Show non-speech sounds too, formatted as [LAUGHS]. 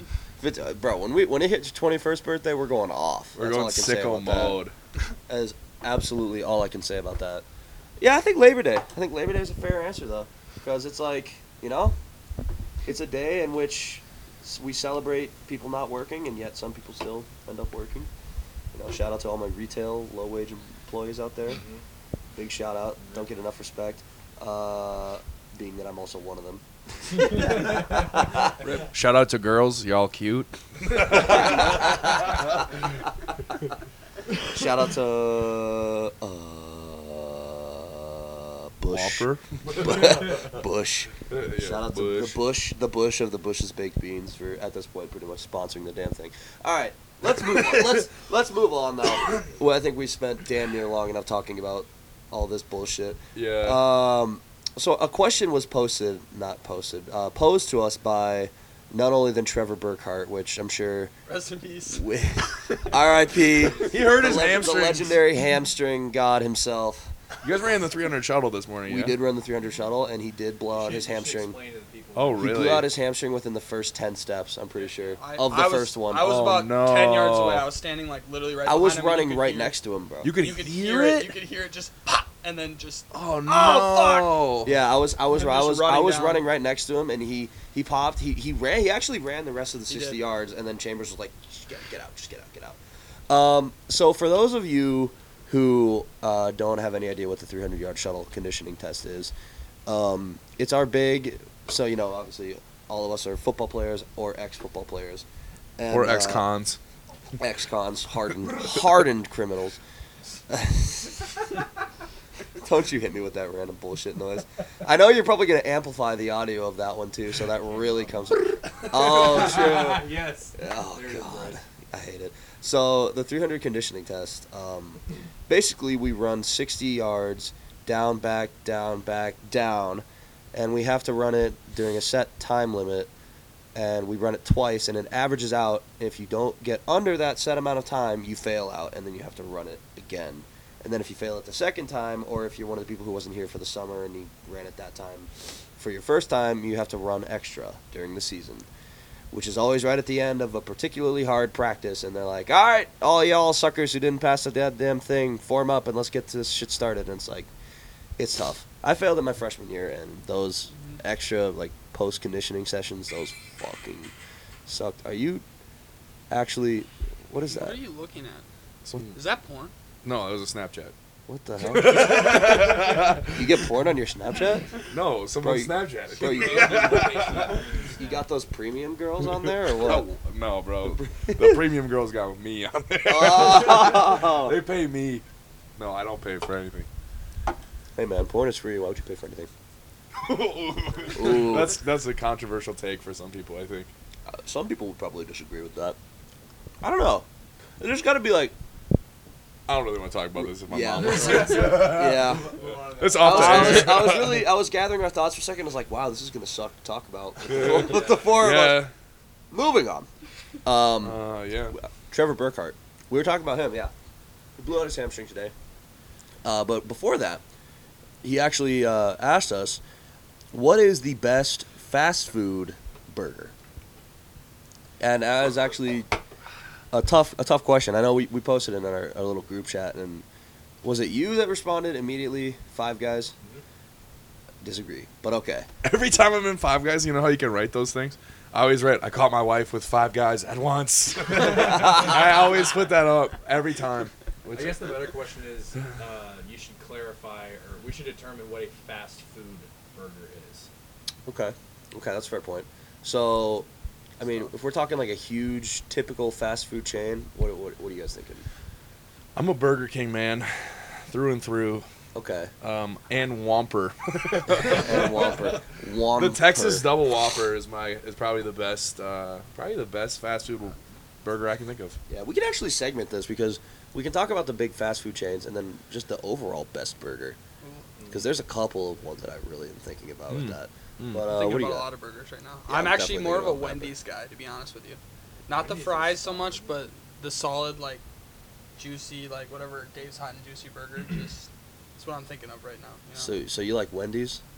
If it's, uh, bro, when we when it hits your twenty first birthday, we're going off. We're That's all going I can say sicko about that. mode. That is absolutely all I can say about that. Yeah, I think Labor Day. I think Labor Day is a fair answer though, because it's like you know, it's a day in which s- we celebrate people not working, and yet some people still end up working. You know, shout out to all my retail low wage employees out there. Big shout out. Don't get enough respect. Uh, being that I'm also one of them. [LAUGHS] Shout out to girls, y'all cute. Shout out to uh, Bush. Whopper. [LAUGHS] Bush. Shout out to the Bush, the Bush of the Bush's baked beans for at this point pretty much sponsoring the damn thing. All right, let's move. on. Let's let's move on now. Well, I think we spent damn near long enough talking about all this bullshit. Yeah. Um, so a question was posted, not posted, uh, posed to us by none only than Trevor Burkhart, which I'm sure. Rest in peace. we- R.I.P. he hurt The, his leg- the hamstring. legendary hamstring god himself. You guys ran the 300 shuttle this morning. uh, We yeah? did run the 300 shuttle, and he did blow out his hamstring. Oh, He really? blew out his hamstring within the first ten steps. I'm pretty sure I- of the I was- first one. I was Oh, about ten yards no. away. I was standing like literally right. I was behind him, and running you could right hear- next to him, bro. you could, You could hear, it. You could hear it just pop, and then just Oh no! Oh, yeah, I was, I was, I'm I just was, I running was down. running right next to him, and he, he popped. He, he ran. He actually ran the rest of the He sixty did. yards, and then Chambers was like, "Just "Get, get out, just get out, get out." Um, so for those of you who uh, don't have any idea what the 300 yard shuttle conditioning test is, um, it's our big. So you know, obviously, all of us are football players or ex football players, and, Or uh, ex-cons. ex-cons, hardened, hardened criminals. Don't you hit me with that random bullshit noise. I know you're probably gonna amplify the audio of that one too, so that really comes. [LAUGHS] [LAUGHS] Oh, true. yes. Oh There it is, god, Bryce. I hate it. So the 300 conditioning test. Um, basically, we run 60 yards down, back, down, back, down, and we have to run it during a set time limit. And we run it twice, and it averages out. If you don't get under that set amount of time, you fail out, and then you have to run it again. And then if you fail it the second time, or if you're one of the people who wasn't here for the summer and you ran it that time for your first time, you have to run extra during the season which is always right at the end of a particularly hard practice, and they're like, "All right, all y'all suckers who didn't pass the damn thing, form up and let's get this shit started." And it's like, it's tough. I failed in my freshman year, and those extra like post conditioning sessions, those fucking sucked. Are you actually? What is What are that? you looking at? Mm. Some- Is that porn? No, it was a Snapchat. What the hell? [LAUGHS] you get porn on your Snapchat? [LAUGHS] No, someone Bro, you- Snapchatted. Bro, you, [LAUGHS] you got those premium girls on there or what? No, no, bro. The premium girls got me on there. Oh. They pay me. No, I don't pay for anything. [LAUGHS] Hey man, porn is free. Why would you pay for [LAUGHS] anything? Ooh. that's that's a controversial take for some people, I think. Some people would probably disagree with that. I don't know. There's got to be like, I don't really want to talk about this if my yeah, [LAUGHS] mom there's was. like- Uh, yeah. [LAUGHS] It's I off was, the I, was, air. I was really, I was gathering our thoughts for a second. I was like, wow, this is gonna suck to [LAUGHS] talk about [LAUGHS] with the four, with the four of us. Yeah, Moving on. Um, uh, yeah. Trevor Burkhart. We were talking about him. Yeah, he blew out his hamstring today. Uh, but before that, he actually uh, asked us, "What is the best fast food burger?" And that was actually a tough, a tough question. I know we, we posted it in our, our little group chat, and was it you that responded immediately? Five guys. Disagree, but okay. Every time I'm in Five Guys, you know how you can write those things? I always write, I caught my wife with five guys at once. [LAUGHS] I always put that up every time. Which I guess the better question is, uh, you should clarify, or we should determine what a fast food burger is. Okay. Okay, that's a fair point. So, I mean, if we're talking like a huge typical fast food chain, what what, what are you guys thinking? I'm a Burger King man through and through. Okay. Um, and Whomper. And Whopper. Whopper. [LAUGHS] The Texas Double Whopper is my is probably the best uh, probably the best fast food burger I can think of. Yeah, we can actually segment this because we can talk about the big fast food chains and then just the overall best burger. Because there's a couple of ones that I really am thinking about with Mm-hmm. Mm. that. Mm. But I'm uh, thinking what do you about a got? lot of burgers right now. Yeah, I'm I'm actually definitely more of thinking a about that, but- Wendy's guy, to be honest with you. Not the Wendy's is fries so solid. much, but the solid, like, juicy, like, whatever Dave's Hot and Juicy [CLEARS THROAT] Burger. Just, that's what I'm thinking of right now. You know? So, so you like Wendy's?